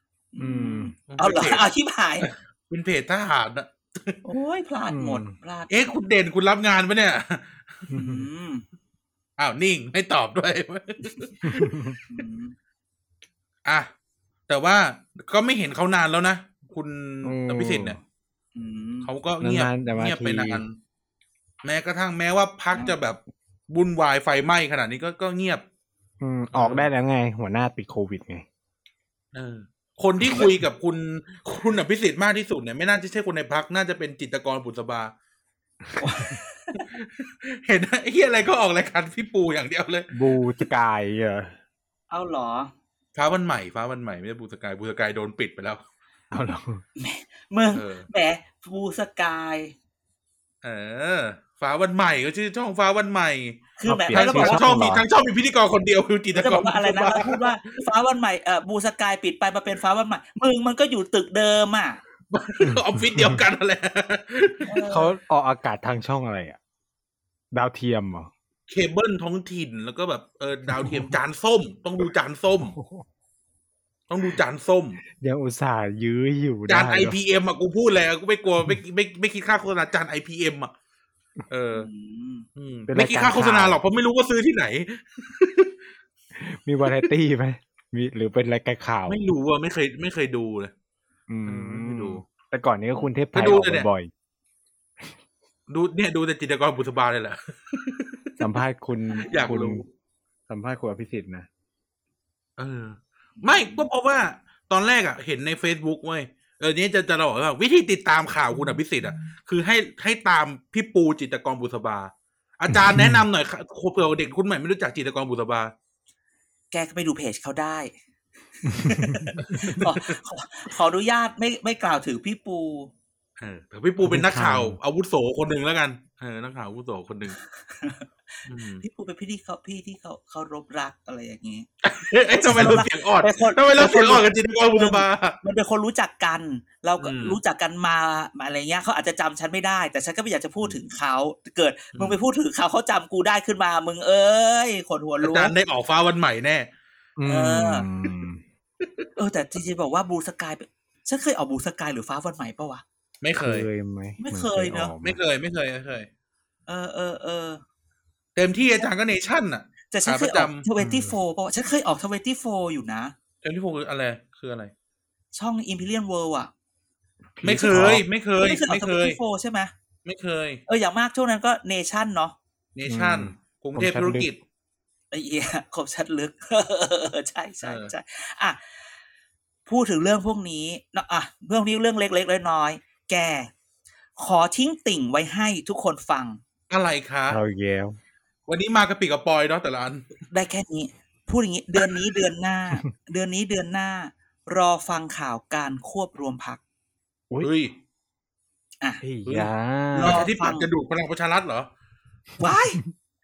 อืม มัน เอาเหรอ ป็นพจ เอาที่หาย เป็นเพจทหารนะ โอ้ยพลาดหมด อืม พลาด เอ๊ะคุณเด่นคุณรับงานปะเนี่ย อื อื ม ม อ้าวนิ่งไม่ตอบด้วย อืม อ่ะแต่ว่าก็ไม่เห็นเขานานแล้วนะ คุณอภิสิทธิ์เนี่ย อืม เขาก็เงียบ นานๆแต่มา เงียบไป ที นานแม้กระทั่งแม้ว่าพักจะแบบวุ่นวายไฟไหม้ขนาดนี้ก็ก็เงียบ อืมออกได้แล้วไง หัวหน้าติดโควิดไง เออ คนที่คุยกับคุณคุณอภิสิทธิ์มากที่สุดเนี่ยไม่น่าจะใช่คนในพักน่าจะเป็นจิตรกรบุษบา เห็นไอ้เฮียอะไรก็ออกรายการพี่ปูอย่างเดียวเลย บูสกายเหรอ เอาเหรอ ฟ้าวันใหม่ฟ้าวันใหม่ไม่ได้บูสกายบูสกายโดนปิดไปแล้ว เอาเหรอ มึง เออ แหมบูสกาย เออ ฟ้าวันใหม่ก็ชื่อช่องฟ้าวันใหม่ คือแหม ใคร เรา ก็บอกว่าช่องมีทั้งช่องมีพิธีกรคนเดียวคือจิตร จะ ก บ ร อกว่าอะไร นะเราพูดว่าฟ้าวันใหม่เอ่อบูสกายปิดไปมาเป็นฟ้าวันใหม่ มึงมันก็อยู่ตึกเดิมอ่ะ ออฟฟิศเดียวกันอะไร ออ เขาออกอากาศทางช่องอะไรอ่ะ ดาวเทียมเหรอ เคเบิลท้องถิ่นแล้วก็แบบเออดาวเทียมจานส้ม ต้องดูจานส้ม ต้องดูจานส้ม ยังอุตส่าห์ยื้ออยู่ จา ได้ น IPM อ่ะกูพูดเลยกูไม่กลัวไม่ไม่ไม่คิดค่าโฆษณาจาน IPM อ่ะเออ ม อืมไม่คิดค่าโฆษณาหรอกเพราะไม่รู้ว่าซื้อที่ไหน มีวาไรตี้ไหมมีหรือเป็นรายการข่าว ไม่รู้อ่ะไม่เคยไม่เคยดูเลย อืม ไม่ดู แต่ก่อนนี้ก็คุณเทพไทย ไปดู ออก เลยเนี่ย บ่อย ดูเนี่ยดูแต่จิตรกรบุษบาเลยแหละ ๆสัมภาษณ์คุณ อยาก คุณ รู้ สัมภาษณ์คุณอภิสิทธิ์นะ เออ ไม่ก็เพราะว่าตอนแรกอ่ะ เห็นใน Facebook เว้ยเออเนี้จะจะเราบอกว่าวิธีติดตามข่าวคุณอภิสิทธิ์อ่ะคือให้ให้ตามพี่ปูจิตรกรบุษบา อาจารย์แนะนำหน่อยค่ะเผื่อเด็กคุณใหม่ไม่รู้จักจิตรกรบุษบา แกก็ไปดูเพจเขาได้ ขอขอขออนุญาตไม่ไม่กล่าวถึงพี่ปู เออแต่พี่ปูเป็นนักข่ าวอาวุโสคนหนึ่งแล้วกันเออนักข่าวอาวุโสคน หนึ่งอืม พี่ปูเป็นพี่ที่เขาพี่ที่เขาเคารพรักอะไรอย่างนี้ เอ๊ะทำไมเราเสียงอ่อน เป็นคน ทำไมเราเสียงอ่อนกับจิตรกรบุษบา มันเป็นคนรู้จักกัน เราก็ อืม รู้จักกันมามาอะไรเงี้ยเขาอาจจะจำฉันไม่ได้ แต่ฉันก็ไม่อยากจะพูดถึงเขาเกิด อืม มึงไปพูดถึงเขาเขาจำกูได้ขึ้นมา มึงเอ้ยขนหัว อา ลุก จารย์ได้ออกฟ้าวันใหม่แน่ อื เออ ม เออแต่จริงๆบอกว่าบลูสกายเป็นฉันเคยออกบลูสกายหรือฟ้าวันใหม่ปะวะ ไม่เคย เคยไหม ไม่เคยเนอะ มั ไม่เคยไม่เคยไม่เคย เออเออเออ เต็มที่อาจารย์ก็เนชั่นอ่ะ แต่ฉันเคยออขาประกท จำ เวนตี้โฟปะวะฉันเคยออกทเวนตี้โฟอยู่นะ เต็มที่พวกคืออะไรคืออะไร ช่องอิมพีเรียนเวิร์อะ ไม่เคย ไม่เคย ไม่เคยออ ไม่ กท เค เวยนตี้โฟใช่ไหม ไม่เคย เอออย่างมากช่วงนั้นก็เนชั่นเนาะ เนชั่นกรุงเทพธุรกิจ ไอ้เหี้ย คมชัดลึก ใช่ใช่ เออ ใช่อ่ะพูดถึงเรื่องพวกนี้เนอะอ่ะเรื่องนี้เรื่องเล็กๆน้อยๆแก ขอทิ้งติ่งไว้ให้ทุกคนฟัง อะไรคะ เราแย้ว วันนี้มากระปิกกระปอยเนาะแต่ละอัน ได้แค่นี้ พูดอย่างนี้ เดือนนี้เดือนหน้า เดือนนี้เดือนหน้า รอฟังข่าวการควบรวมพัก อุ๊ย เฮ้ย อ่ะ เฮ้ย เฮ้ย ยา รปอระชาธิปัตย์จะดูดพลังประชารัฐเหรอ ว้าย